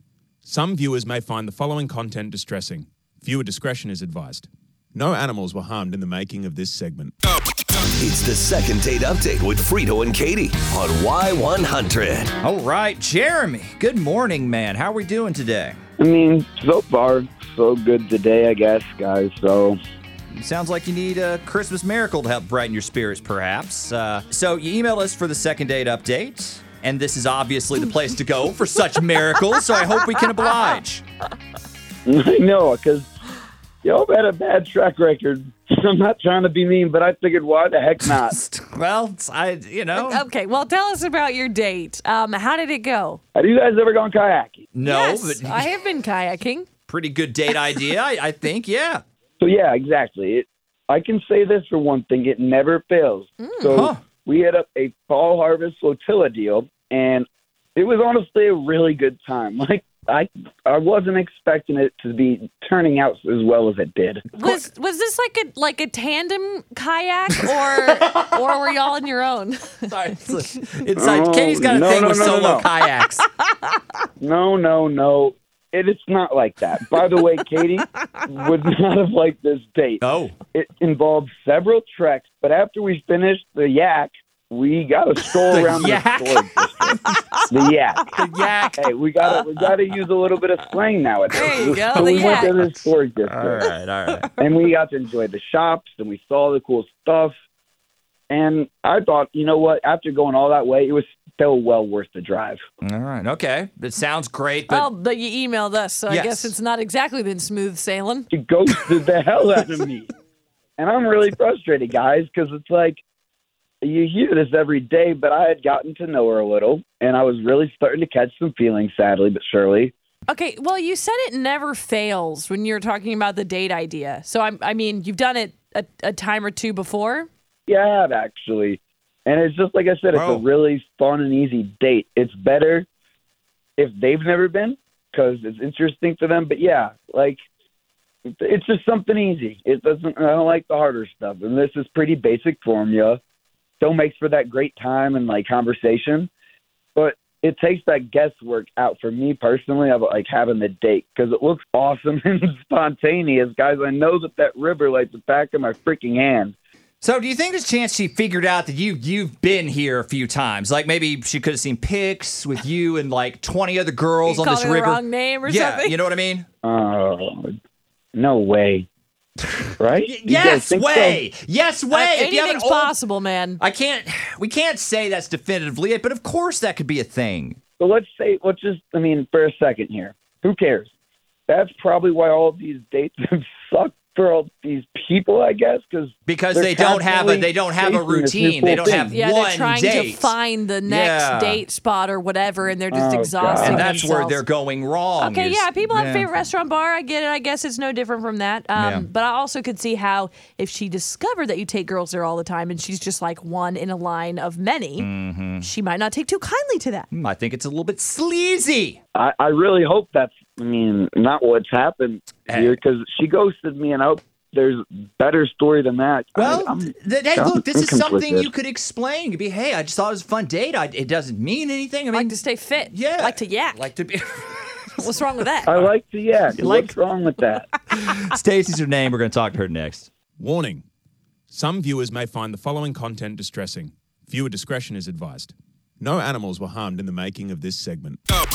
Some viewers may find the following content distressing. Viewer discretion is advised. No animals were harmed in the making of this segment. It's the second date update with Frito and Katie on Y100. All right, Jeremy. Good morning, man. How are we doing today? I mean, so far, so good today, I guess, guys. So, Sounds like you need a Christmas miracle to help brighten your spirits, perhaps. Uh, so you emailed us for the second date update, and this is obviously the place to go for such miracles. So I hope we can oblige. I know, because y'all had a bad track record. I'm not trying to be mean, but I figured, why the heck not? Well, it's- I you know Uh, oh, Okay, well, tell us about your date. Um, how did it go? Have you guys ever gone kayaking? no, yes, but I have been kayaking. pretty good date idea, I, I think. Yeah. So, yeah, exactly. It, I can say this for one thing it never fails. so, Huh. we had up a fall harvest flotilla deal, and it was honestly a really good time. Like, I I wasn't expecting it to be turning out as well as it did. Was was this like a like a tandem kayak or or were y'all on your own? Sorry, it's like, it's like Oh, Katie's got a no, thing no, with no, no, solo no. kayaks. No, no, no. It, it's not like that. By the way, Katie would not have liked this date. Oh, It involved several treks, but after we finished the yak, we got to stroll The around yak. the storage district. The yak. yak. Hey, we gotta we gotta use a little bit of slang nowadays. There you go, So the we went to yak. the storage district, All right, all right. and we got to enjoy the shops, and we saw the cool stuff. And I thought, you know what? After going all that way, it was still well worth the drive. All right. Okay. That sounds great, but Oh, but you emailed us, so I Yes. guess it's not exactly been smooth sailing. It ghosted the hell out of me. And I'm really frustrated, guys, because it's like you hear this every day, but I had gotten to know her a little, and I was really starting to catch some feelings, sadly but surely. Okay, well, you said it never fails when you're talking about the date idea. So I'm, I mean, you've done it a, a time or two before. Yeah, I have, actually. And it's just like I said, Wow. it's a really fun and easy date. It's better if they've never been because it's interesting for them. But yeah, like it's just something easy. It doesn't. I don't like the harder stuff, and this is pretty basic formula. Still makes for that great time and like conversation, but it takes that guesswork out for me personally of like having the date because it looks awesome and spontaneous, guys. I know that that river like the back of my freaking hand. So, do you think there's a chance she figured out that you you've been here a few times? Like maybe she could have seen pics with you and like 20 other girls you on called this her the river. wrong name or yeah, something. you know what I mean? Oh, no way. Right? You guys yes, think way. Yes, way. Uh, If you have an anything's old- possible, man. I can't. We can't say that's definitively it, but of course that could be a thing. So? But let's say, let's just, I mean, for a second here. Who cares? That's probably why all these dates have sucked for all these people, I guess, because Because They're they don't have a they don't have a constantly chasing this routine. They new don't have thing. Yeah, one they're trying date. to find the next Yeah. date spot or whatever, and they're just Oh, exhausting. God. and that's where themselves. they're going wrong. Okay, is- yeah, people have yeah. favorite restaurant bar. I get it. I guess it's no different from that. Um, Yeah. But I also could see how if she discovered that you take girls there all the time and she's just like one in a line of many, Mm-hmm. she might not take too kindly to that. Hmm, I think it's a little bit sleazy. I, I really hope that's, I mean, not what's happened Hey. here because she ghosted me, and I hope there's better story than that. I, Well, I'm- th- th- hey, I'm- look, this I'm is something conflicted. you could explain. You could be, hey, I just thought it was a fun date. I, it doesn't mean anything. I Like mean, to stay fit. yeah, Like to yak. like to be. What's wrong with that? I like to yak. like- What's wrong with that? Stacy's her name. We're going to talk to her next. Warning Some viewers may find the following content distressing. Viewer discretion is advised. No animals were harmed in the making of this segment.